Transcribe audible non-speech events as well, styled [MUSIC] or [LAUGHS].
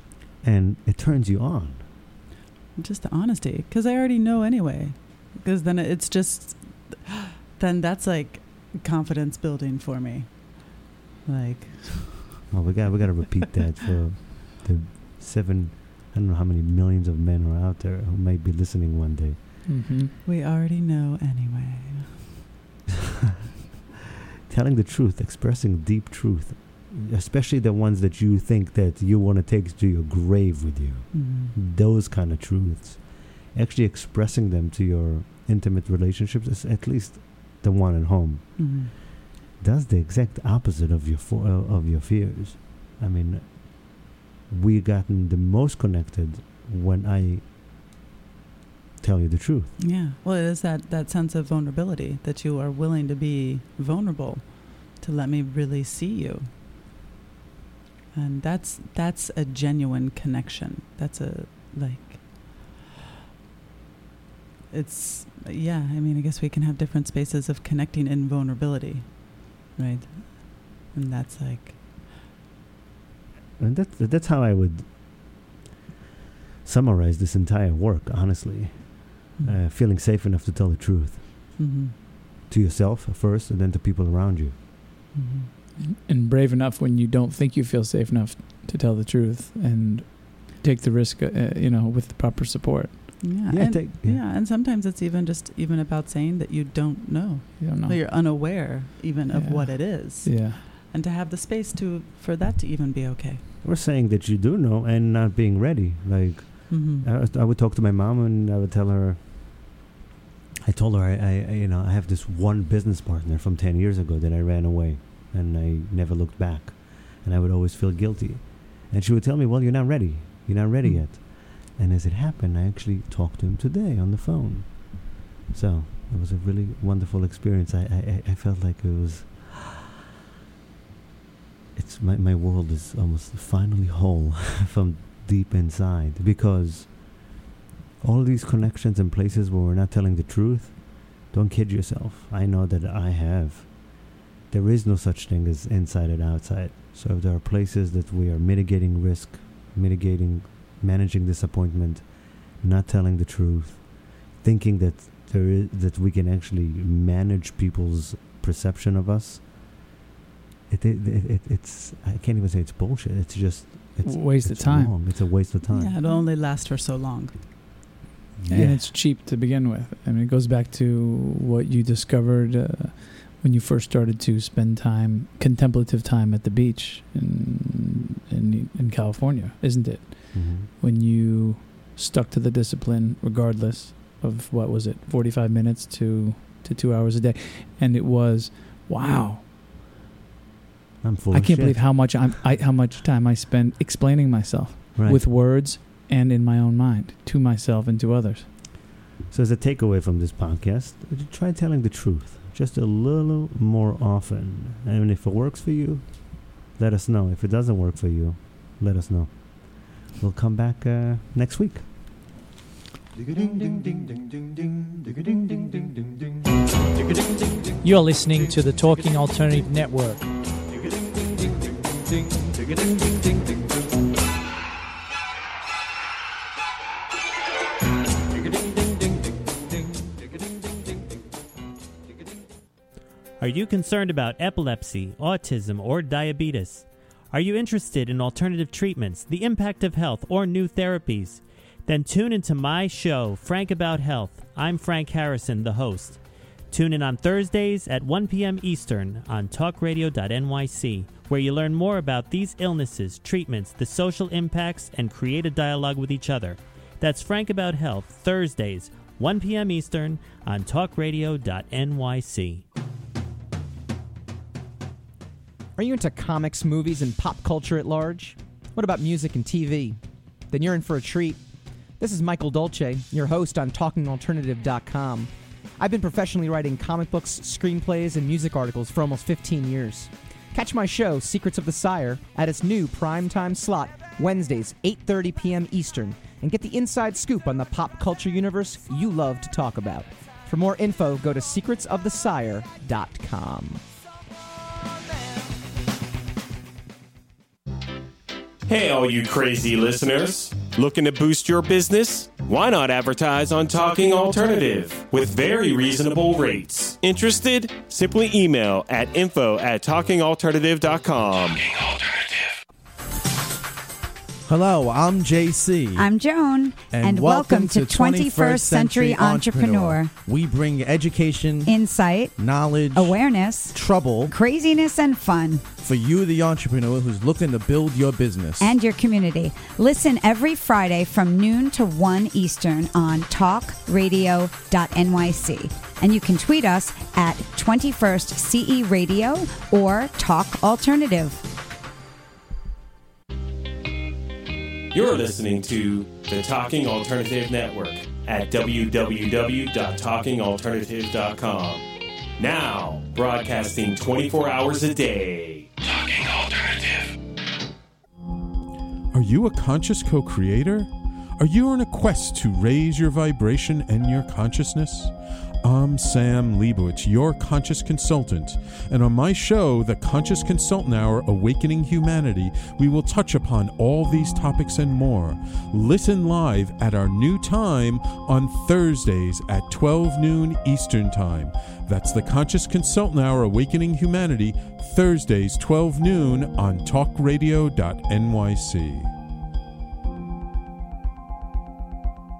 and it turns you on. Just the honesty. Because I already know anyway. Because then it's just, then that's like confidence building for me. Like, Well, we got we got to repeat that for the seven. I don't know how many millions of men are out there who may be listening one day. Mm-hmm. we already know anyway. [LAUGHS] telling the truth, expressing deep truth, especially the ones that you think that you want to take to your grave with you. Mhm. Those kind of truths, actually expressing them to your intimate relationships, at least the one at home, Mhm. Does the exact opposite of your fo- uh, of your fears. I mean, we gotten the most connected when I tell you the truth. Yeah. Well, it is that, that sense of vulnerability that you are willing to be vulnerable to let me really see you. And that's that's a genuine connection. That's a like it's yeah, I mean, I guess we can have different spaces of connecting in vulnerability, right? And that's like And that's that's how I would summarize this entire work. Honestly, uh, feeling safe enough to tell the truth mhm, to yourself first, and then to people around you. mhm. And brave enough when you don't think you feel safe enough to tell the truth and take the risk, uh, you know, with the proper support. Yeah, Yeah, and, take- yeah. yeah. and sometimes it's even just even about saying that you don't know. You don't know. That you're unaware even of what it is. Yeah. And to have the space to for that to even be okay. We're saying that you do know and not being ready. Like Mm-hmm. I, I would talk to my mom and I would tell her. I told her I, I, I, you know, I have this one business partner from ten years ago that I ran away, and I never looked back, and I would always feel guilty, and she would tell me, "Well, you're not ready. You're not ready Mm. yet." And as it happened, I actually talked to him today on the phone. So It was a really wonderful experience. I, I, I- felt like it was. [SIGHS] It's my, my world is almost finally whole [LAUGHS] from deep inside because all these connections and places where we're not telling the truth, don't kid yourself. I know that I have. There is no such thing as inside and outside. So if there are places that we are mitigating risk, mitigating, managing disappointment, not telling the truth, thinking that there is that we can actually manage people's perception of us. It, it, it, it it's I can't even say it's bullshit. It's just it's Waste of time. wrong. It's a waste of time. Yeah, it'll only lasts for so long. and it's cheap to begin with. I mean, it goes back to what you discovered uh, when you first started to spend time, contemplative time at the beach in in, in California, isn't it? Mhm. When you stuck to the discipline, regardless of what was it, forty five minutes to to two hours a day, and it was wow. I'm full I can't believe how much I'm, I, how much time I spend explaining myself Right. with words and in my own mind to myself and to others. So, as a takeaway from this podcast, try telling the truth just a little more often. And if it works for you, let us know. If it doesn't work for you, let us know. We'll come back uh, next week. You're listening to the Talking Alternative Network. Are you concerned about epilepsy, autism, or diabetes? Are you interested in alternative treatments, the impact of health, or new therapies? Then tune into my show, Frank About Health. I'm Frank Harrison, the host. Tune in on Thursdays at 1 p.m. Eastern on talkradio.nyc, where you learn more about these illnesses, treatments, the social impacts, and create a dialogue with each other. That's Frank About Health, Thursdays, 1 p.m. Eastern on talkradio.nyc. Are you into comics, movies, and pop culture at large? What about music and TV? Then you're in for a treat. This is Michael Dolce, your host on TalkingAlternative.com. I've been professionally writing comic books, screenplays, and music articles for almost 15 years. Catch my show, Secrets of the Sire, at its new primetime slot, Wednesdays, 8.30 p.m. Eastern, and get the inside scoop on the pop culture universe you love to talk about. For more info, go to secretsofthesire.com. Hey, all you crazy listeners. Looking to boost your business? Why not advertise on Talking Alternative with very reasonable rates? Interested? Simply email at info at talkingalternative.com. Hello, I'm JC. I'm Joan, and, welcome, to 21st Century Entrepreneur. We bring education, Insight, knowledge, awareness, trouble craziness, and fun, for you, the entrepreneur who's looking to build your business. and your community. Listen every Friday from noon to 1 Eastern on talkradio.nyc. And you can tweet us at 21st CE Radio or Talk Alternative. You're listening to the Talking Alternative Network at www.talkingalternative.com. Now, broadcasting 24 hours a day. Talking Alternative. Are you a conscious co creator? Are you on a quest to raise your vibration and your consciousness? I'm Sam Liebowitz, your conscious consultant, and on my show, The Conscious Consultant Hour Awakening Humanity, we will touch upon all these topics and more. Listen live at our new time on Thursdays at 12 noon Eastern Time. That's The Conscious Consultant Hour Awakening Humanity, Thursdays, 12 noon on talkradio.nyc.